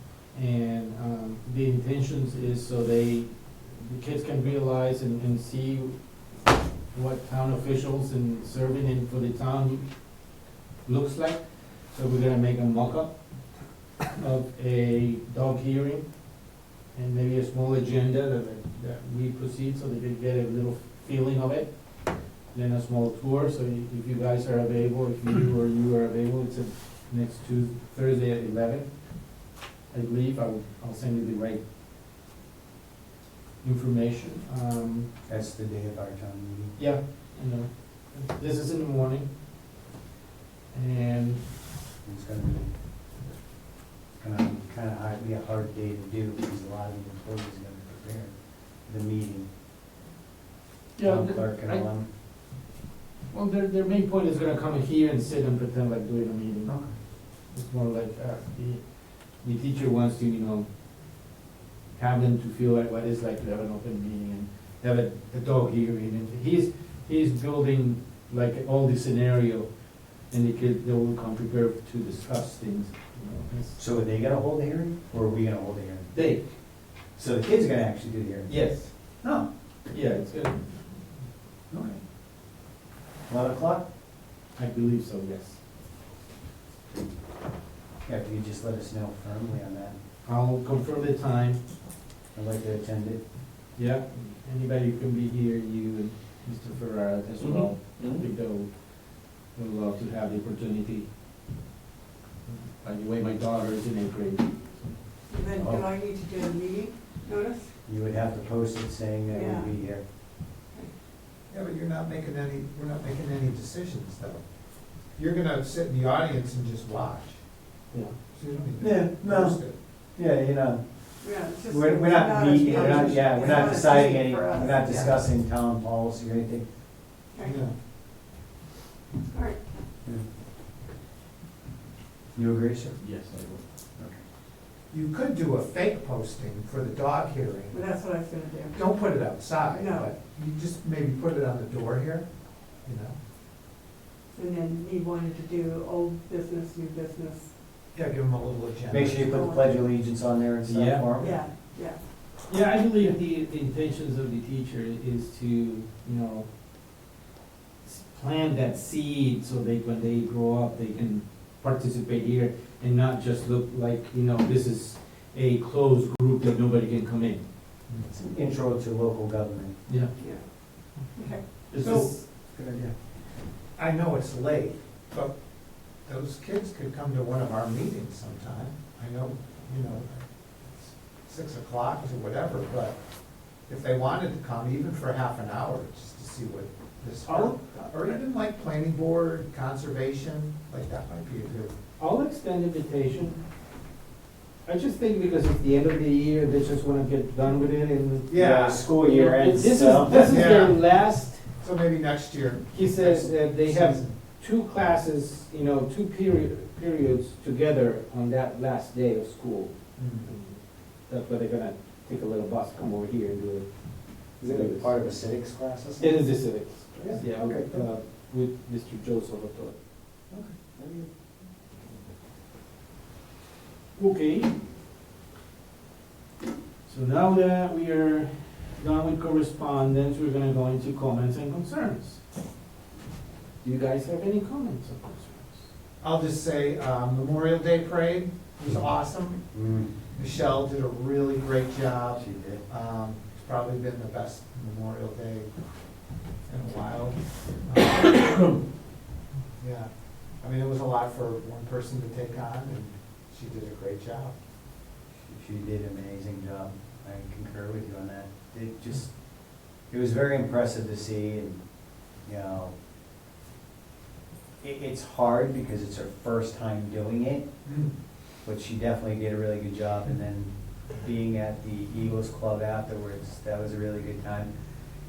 And, um, the intentions is so they, the kids can realize and, and see what town officials and serving in for the town looks like. So we're gonna make a mock-up of a dog hearing and maybe a small agenda that, that we proceed so they can get a little feeling of it. Then a small tour, so i- if you guys are available, if you or you are available, it's a next Tuesday, Thursday at eleven. I believe I'll, I'll send you the right information. Um, That's the day of our town meeting. yeah, I know. This is in the morning. And It's gonna be, um, kinda hard, be a hard day to do because a lot of the employees are gonna prepare the meeting. Yeah, Town th- Clerk and I- all them. Well, their, their main point is gonna come here and sit and pretend like doing a meeting. It's more like, uh, the, the teacher wants to, you know, have them to feel like what it's like to have an open meeting and have a, a dog hearing. And he's, he's building like all the scenario and the kid, they will come prepared to discuss things, you know. it's- So are they gonna hold the hearing or are we gonna hold the hearing? They, So the kids are gonna actually do the hearing? yes, No. yeah, it's good. Okay. Eleven o'clock? I believe so, yes. Yeah, if you could just let us know firmly on that. I'll confirm the time. I'd like to attend it. Yeah, anybody who can be here, you and Mr. Ferrara as well. I think they will, will love to have the opportunity. By the way, my daughter is in eighth grade. Then do Oh. I need to do a meeting notice? You would have to post it saying that Yeah. we'd be here. Yeah, but you're not making any, we're not making any decisions though. You're gonna sit in the audience and just watch. Yeah. So you don't Yeah, even no. post it. Yeah, you know. Yeah, it's just. We're, we're not a meeting, we're not, motion. yeah, we're It's not a deciding decision any, for us. we're not Yeah. discussing town policy or anything. Okay. Yeah. All right, You agree, sir? Yes, I You could do a fake posting for the dog well, hearing. that's what I was gonna do. Don't put it outside, No. but you just maybe put it on the door here, you know? And then he wanted to do old business, new business. Yeah, give them a little agenda. Make sure you put the pledge of allegiance on there and Yeah. stuff for 'em. Yeah, yeah. will. Yeah, I believe the, the intentions of the teacher is to, you know, s- plant that seed so they, when they grow up, they can participate here and not just look like, you know, this is a closed group that nobody can come in. It's an intro to local government. Yeah. Yeah. Okay. This So- is, Good idea. I know it's late, but those kids could come to one of our meetings sometime. I know, you know, it's six o'clock or whatever, but if they wanted to come, even for half an hour, just to see what this, Oh. or, or even like planning board, conservation, like that might be a good. I'll extend invitation. I just think because it's the end of the year, they just wanna get done with it and. Yeah. School year ends, This is, so- this is their Yeah. last, So maybe next year. he says that they have season. two classes, you know, two period, periods together on that last day of school. Mm. That's where they're gonna take a little bus, come over here and do Is it a part of a civics class or it. It something? is the civics. Yeah, Yeah, okay, with, uh, with Mr. Joe Salvatore. Okay. So now that we are done with correspondence, we're gonna go into comments and concerns. Do you guys have any comments or concerns? I'll just say, uh, Memorial Day Parade was awesome. Mm, Michelle did a really great job. she did. Um, It's probably been the best Memorial Day in a while. Um, Yeah, I mean, it was a lot for one person to take on, and she did a great job. She did an amazing job. I concur with you on that. It just, it was very impressive to see and, you know, it, it's hard because it's her first time doing it, but she definitely did a really good job. And then being at the Eagles Club afterwards, that was a really good time.